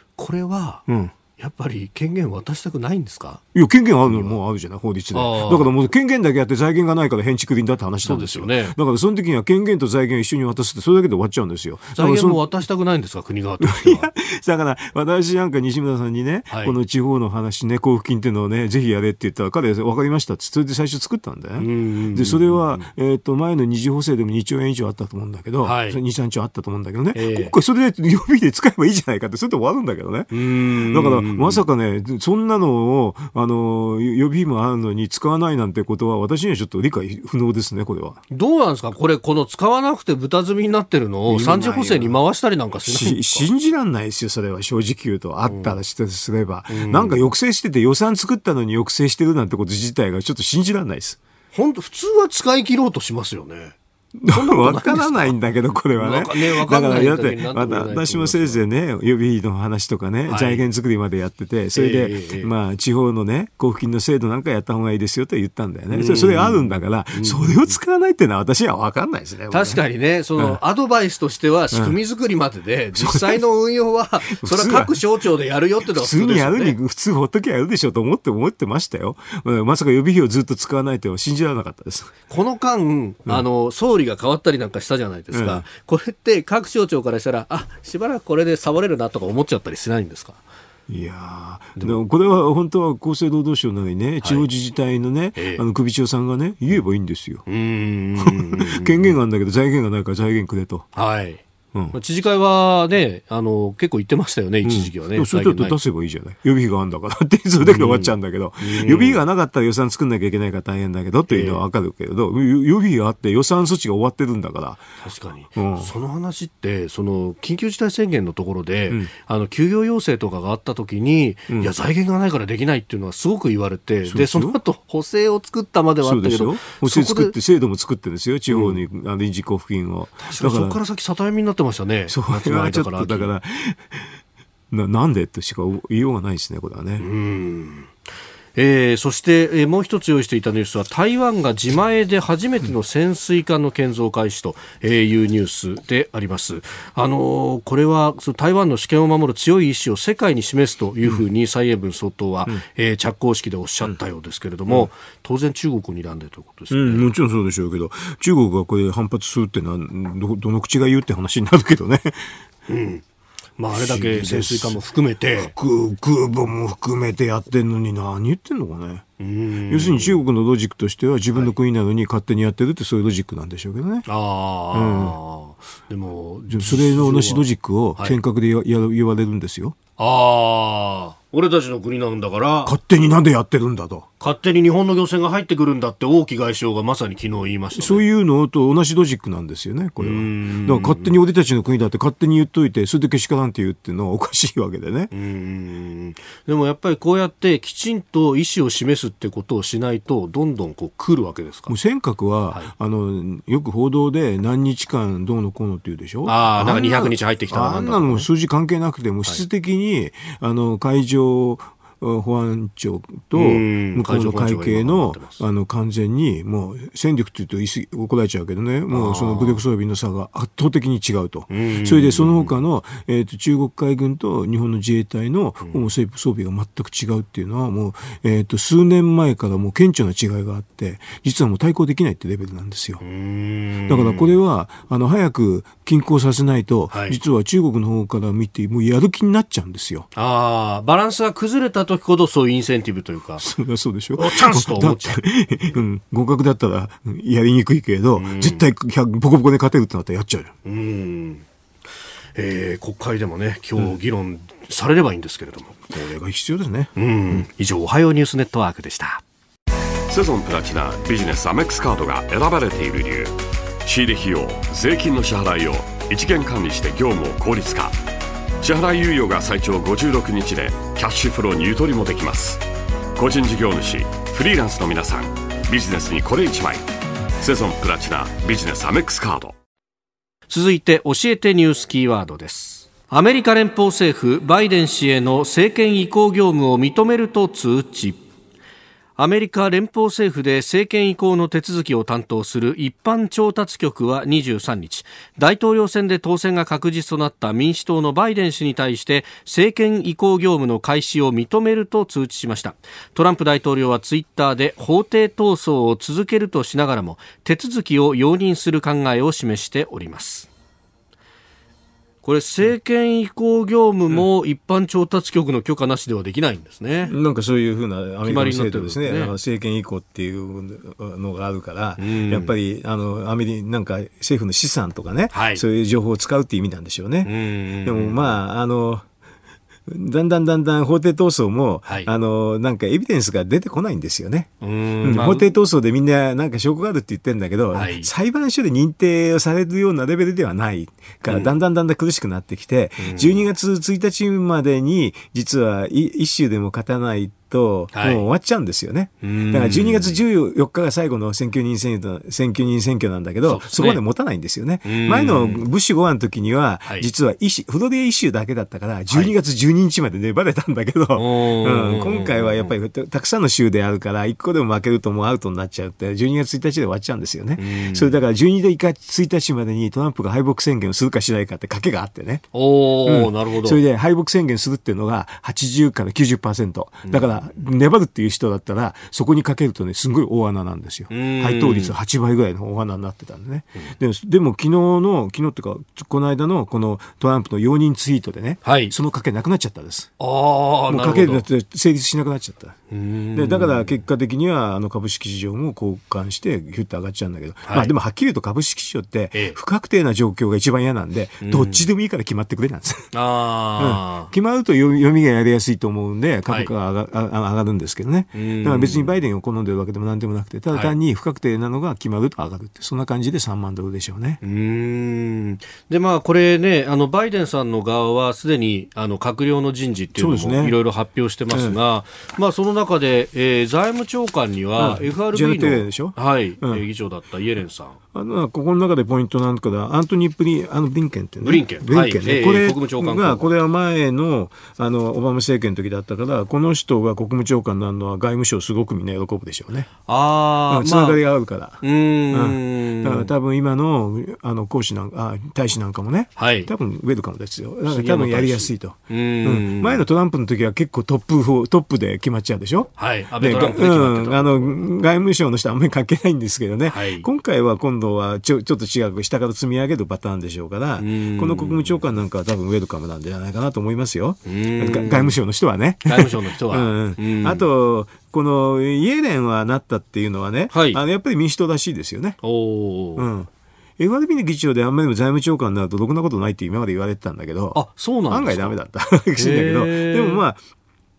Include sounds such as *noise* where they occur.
これは、うんやっぱり権限渡したくないんですか？いや、権限あるのもあるじゃない、法律で。だからもう権限だけあって財源がないから返築林だって話なんですよ。ね。だからその時には権限と財源一緒に渡すって、それだけで終わっちゃうんですよ。財源も渡したくないんですか、国側としては。*laughs* だから私なんか西村さんにね、はい、この地方の話ね、交付金っていうのをね、ぜひやれって言ったら、彼分かりましたって、それで最初作ったんだよ。で、それは、えっ、ー、と、前の二次補正でも2兆円以上あったと思うんだけど、はい、2、3兆あったと思うんだけどね、えー、それで予備で使えばいいじゃないかって、それで終わるんだけどね。だから、まさかね、そんなのを、あの、予備費もあるのに使わないなんてことは、私にはちょっと理解不能ですね、これは。どうなんですか？これ、この使わなくて豚積みになってるのを三次補正に回したりなんかしない信じらんないですよ、それは正直言うと。あったらしてすれば、うん。なんか抑制してて予算作ったのに抑制してるなんてこと自体がちょっと信じらんないです。本当普通は使い切ろうとしますよね。*laughs* わからないんだけど、これはね。ねだから、だって、私もせいぜいね、予備費の話とかね、財源作りまでやってて、それで、まあ、地方のね、交付金の制度なんかやった方がいいですよと言ったんだよね。それあるんだから、それを使わないっていうのは私はわかんないですね。確かにね、その、アドバイスとしては仕組み作りまでで、実際の運用は、それは各省庁でやるよってのが普通にやるに、普通ほっときゃやるでしょうと思って思ってましたよ。まさか予備費をずっと使わないと信じられなかったです。この間、あの、総理が変わったりなんかしたじゃないですか、うん、これって各省庁からしたら、あしばらくこれでサボれるなとか思っちゃったりしないんですか？いやでもこれは本当は厚生労働省なのにね、はい、地方自治体のね、ええ、あの首長さんがね、言えばいいんですよ。*laughs* 権限があるんだけど、財源がないから財源くれと。はいうん、知事会はね、あの、結構言ってましたよね、一時期はね。うん、それと出せばいいじゃない？予備費があるんだからって、*laughs* それだけで終わっちゃうんだけど、うん、予備費がなかったら予算作んなきゃいけないから大変だけどっていうのはわかるけれど、えー、予備費があって予算措置が終わってるんだから。確かに。その話って、その、緊急事態宣言のところで、あの、休業要請とかがあった時に、いや、財源がないからできないっていうのはすごく言われて、で、その後、補正を作ったまではあったけど、補正作って、制度も作ってるんですよ、地方に、あの臨時交付金を。だからそこから先、里みになってましたね。そうはちょっとだからななんでとしか言いようがないですねこれはね。うんえー、そして、えー、もう一つ用意していたニュースは台湾が自前で初めての潜水艦の建造開始というニュースであります。あのー、これは台湾の主権を守る強い意志を世界に示すというふうに蔡英文総統は、うん、えー、着工式でおっしゃったようですけれども、うん、当然中国を睨んでということですね、うん、もちろんそうでしょうけど中国がこれ反発するってのはどどの口が言うって話になるけどね。うんまあ、あれだけ潜水艦も含めて。空母も含めてやってんのに何言ってんのかね。要するに中国のロジックとしては自分の国なのに勝手にやってるってそういうロジックなんでしょうけどね。ああ、うん、でも、それの同じロジックを尖閣でや、や言われるんですよ。ああ。俺たちの国なんだから。勝手になんでやってるんだと。勝手に日本の漁船が入ってくるんだって王毅外相がまさに昨日言いました、ね、そういうのと同じロジックなんですよねこれは。だから勝手に俺たちの国だって勝手に言っといてそれでけしからんって言うっていうのはおかしいわけでね。でもやっぱりこうやってきちんと意思を示すってことをしないとどんどんこう来るわけですか？もう尖閣は、はい、あのよく報道で何日間どうのこうのって言うでしょ？ああなんか200日入ってきたあんなの数字関係なくても質的に、はい、あの海上就保安庁と向こうの会計のあの完全にもう戦力というと怒られちゃうけどね。もうその武力装備の差が圧倒的に違うと。それでその他の、えー、と中国海軍と日本の自衛隊の装備が全く違うっていうのはもう、えー、と数年前からもう顕著な違いがあって実はもう対抗できないってレベルなんですよ。だからこれはあの早く均衡させないと、はい、実は中国の方から見てもうやる気になっちゃうんですよ。バランスが崩れた時ほどそういうインセンティブというか。そうそうでしょ？チャンスと思っちゃう。うん、合格だったらやりにくいけど、絶対ボコボコで勝てるってなったらやっちゃうよ。うん。えー、国会でもね、今日議論されればいいんですけれども。これが必要ですね。うん。以上、おはようニュースネットワークでした。セゾンプラチナビジネスアメックスカードが選ばれている理由。仕入れ費用、税金の支払いを一元管理して業務を効率化。支払い猶予が最長56日でキャッシュフローにゆとりもできます。個人事業主フリーランスの皆さんビジネスにこれ一枚。セゾンプラチナビジネスアメックスカード。続いて教えてニュースキーワードです。アメリカ連邦政府バイデン氏への政権移行業務を認めると通知。アメリカ連邦政府で政権移行の手続きを担当する一般調達局は23日大統領選で当選が確実となった民主党のバイデン氏に対して政権移行業務の開始を認めると通知しました。トランプ大統領はツイッターで法廷闘争を続けるとしながらも手続きを容認する考えを示しております。これ政権移行業務も一般調達局の許可なしではできないんですね。なんかそういうふうなアメリカの制度ですね、ね。政権移行っていうのがあるから、うん、やっぱりあのアメリなんか政府の資産とかね、はい、そういう情報を使うっていう意味なんでしょうね。でもまああのだんだんだんだん法廷闘争も、はい、あの、なんかエビデンスが出てこないんですよね。うん法廷闘争でみんななんか証拠があるって言ってるんだけど、はい、裁判所で認定されるようなレベルではないから、だんだんだんだん苦しくなってきて、うん、12月1日までに実は一州でも勝たないと、もう終わっちゃうんですよね。だから12月14日が最後の選挙人選挙選挙人選挙なんだけど、そ、ね,、こまで持たないんですよね。前のブッシュ5案の時には、はい、実はイシフロリダイシュだけだったから、12月12日まで粘れたんだけど、*laughs* はいうん、今回はやっぱりたくさんの州であるから、1個でも負けるともうアウトになっちゃうって、12月1日で終わっちゃうんですよね。それだから12月1日までにトランプが敗北宣言をするかしないかって賭けがあってね。おうん、なるほど。それで敗北宣言するっていうのが80から90%。だから、粘るっていう人だったら、そこにかけるとね、すごい大穴なんですよ。配当率8倍ぐらいの大穴になってたんでね。ででも、昨日の、昨日っていうか、この間のこのトランプの容認ツイートでね、はい、その賭けなくなっちゃったんです。ああ、もう賭けにって成立しなくなっちゃった。でだから結果的にはあの株式市場も交換してヒュッと上がっちゃうんだけど、はい、まあでもはっきり言うと株式市場って不確定な状況が一番嫌なんで、どっちでもいいから決まってくれなんです。あ *laughs* うん、決まると読みがやりやすいと思うんで株価が上が,、上がるんですけどね。だから別にバイデンを好んでるわけでもなんでもなくて、ただ単に不確定なのが決まると上がるって、そんな感じで3万ドルでしょうね。うんで、まあこれね、あのバイデンさんの側はすでにあの閣僚の人事っていうのもいろいろ発表してますが、すね、まあその中で、えー、財務長官には FRB の、はい、うん、議長だったイエレンさん。あのここの中でポイントなんかだ、アントニー・プリあのブリンケンってね。ブリンケン。ブリンケンね。はい、これが、これは前の、あの、オバマ政権の時だったから、この人が国務長官になるのは外務省すごくみんな喜ぶでしょうね。ああ。つながりがあるから。うん,、だから多分今の、あの、講師なんか、あ大使なんかもね、はい、多分ウェルカムですよ。だから多分やりやすいと。うん,、前のトランプの時は結構トップ、トップで決まっちゃうでしょ？はい。安倍トランプで決まってた。うん、あの、外務省の人はあんまり関係ないんですけどね。はい、今回は今度はちょ、ちょっと違う、下から積み上げるパターンでしょうから、この国務長官なんかは多分ウェルカムなんじゃないかなと思いますよ。外務省の人はね。外務省の人は。*laughs* うん、あと、このイエレンはなったっていうのはね、はい、あのやっぱり民主党らしいですよね。おうん。FRB の議長であんまりも財務長官になるとろくなことないって今まで言われてたんだけど、あ、そうなん案外ダメだった。らしいんだけど、でもまあ、